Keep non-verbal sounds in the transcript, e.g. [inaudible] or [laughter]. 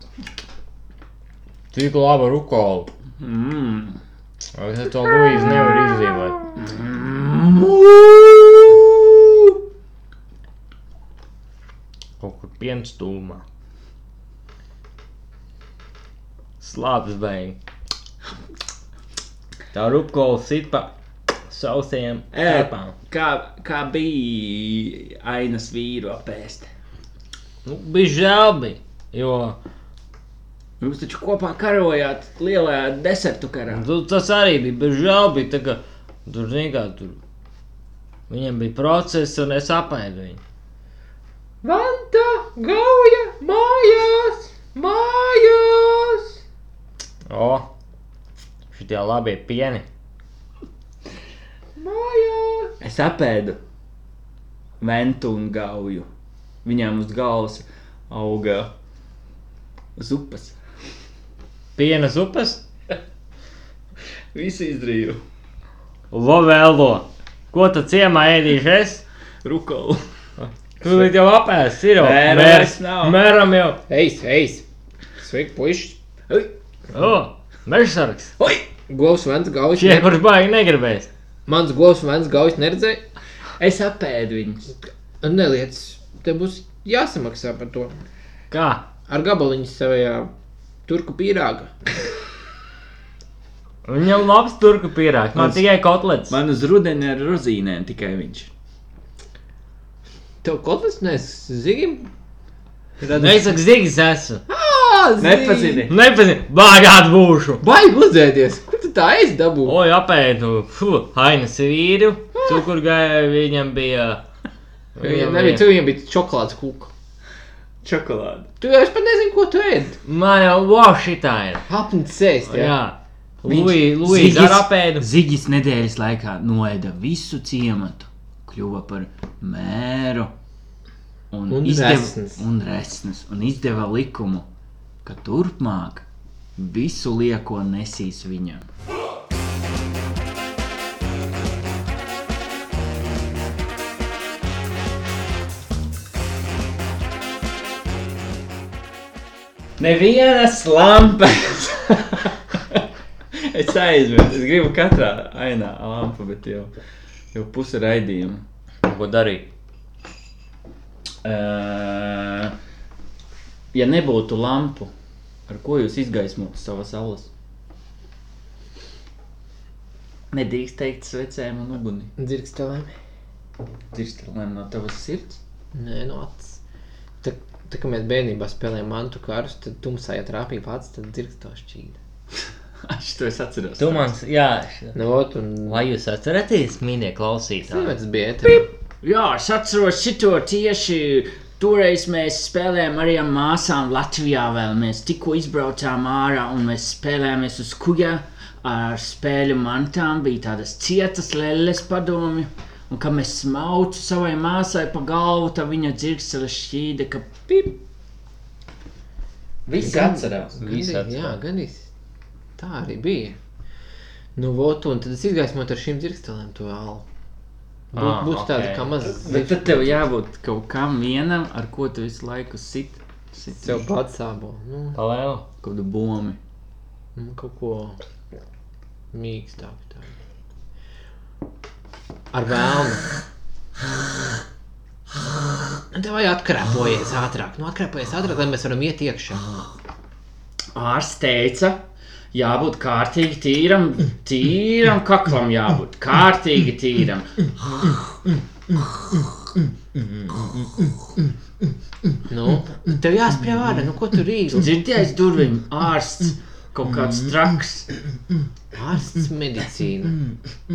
Tik laba rukola. Mmm. Es to Luīzi nevar izdzīvot. Kaut kur piens tūmā. Slāpes beig. Tā rukola sit pa sausajiem ēpām. Kā, kā bija ainas vīru apēst? Nu, bija žēl bija, jo Jūs taču kopā karojāt lielajā desertu karā. tu, Nu, tas arī bija bez žēl bija, tā kā tur zini kā tur. Viņam bija process un es apēdu viņu. Vanta, gauja, mājās, mājās! O, šitie labie pieni. Mājās! Es apēdu ventu un gauju. Viņām uz galvas auga zupas. Pienas upes? [laughs] Visi izdarīju Lovēlo. Ko tu ciemā ēdīšu es? rukolu. Tu līdz jau apēs, ir jau. Mēra Mērs- vairs nav. Mēram jau. Eis, eis! Sveiki, puiši! Oi! O, mežsargs. Oi! Govs vans gaujas. Šie, kurš baigi negribēs. Mans govs vans gaujas neredzēja. Es apēdu viņus. Neliec, te būs jāsamaksā par to. Kā? Ar gabaliņu savajā turku pīrāga. Viņam labs turku pierāks, man Mans- tikai kotlets. Man uz rudeni ar rozīnēm tikai viņš. Tev kotlis nes zigim? Neizsaka zigis esmu. Ā, zigi! Nepazini. Nepazinu, bagāt būšu. Baigi uzēties! Kur tu tā aiz dabū? Oi, apēdu, fu, hainas vīru. Cukurgai viņam bija. nu, Viņam nebija, tu viņam bija čokolādes kūka. Čokolāde. Tu jau es pat nezinu, ko tu ēd. Man jau lošitā ir. Hapnis sēst, jā. Jā. Lui, Lui, Zigis- dar apēdu. Zigis nedēļas laikā noēda visu ciematu, kļuva par mēru un, Un izdeva- resns. un, resns, un izdeva likumu, ka turpmāk visu lieko nesīs viņam. Nevienas lampas! [laughs] es aizmirsu, es gribu katrā ainā lampu, bet jau, jau pusi raidījuma. Ko darīt? Uh, ja nebūtu lampu, ar ko jūs izgaismotu savas saules? Nedrīkst teikt svecēm un uguni. Dzirkstelēm. Dzirstelēm no tavas [laughs] sirds. Nē, nu, no acis. Tā, tā kā mēs bērnībā spēlējām mantu kārus, tad tumsā jau trāpīja pats, tad dzirkstā šķīda. Aš to es atceros. Tu mans, jā. š- Nu, ot, un... Vai jūs atceraties, mīļie klausītāji? Cilvēks bija ēterā. Jā, es atceros šito tieši. Toreiz mēs spēlējām arī ar māsām Latvijā. Vēl. Mēs tikko izbraucām ārā un mēs spēlējāmies uz kuģa ar spēļu mantām. Bija tādas cietas lelles padomi. Un kad mēs smaucam savai māsai pa galvu, tad viņa dzirkstele šķīda, ka pip. Visi atcerās. Visi Gandrīz, jā, gandrīz tā arī bija. Nu, vot, un tad es izgaismoju ar šīm dzirkstelēm to alu. Būtu Ah, būt tāda ok. kā maza Bet tad tev jābūt kaut kam vienam, ar ko tu visu laiku sit. sit. Sev pats sābo. Nu, Palēlu. Kaut kādu bombu. nu, kaut ko mīkstāku. Tā. Ar vēlnu. Nu, Tev vajag atkrāpoties ātrāk. Nu, atkrāpoties ātrāk, lai mēs varam iet iekšā. Ārsts teica, jābūt kārtīgi tīram, tīram kaklam jābūt. Kārtīgi tīram. Nu, tev jāspēj vārdā, nu, ko tu rīksti? Dzirdējis durvīm, ārsts kaut kāds traks. Ārsts medicīna.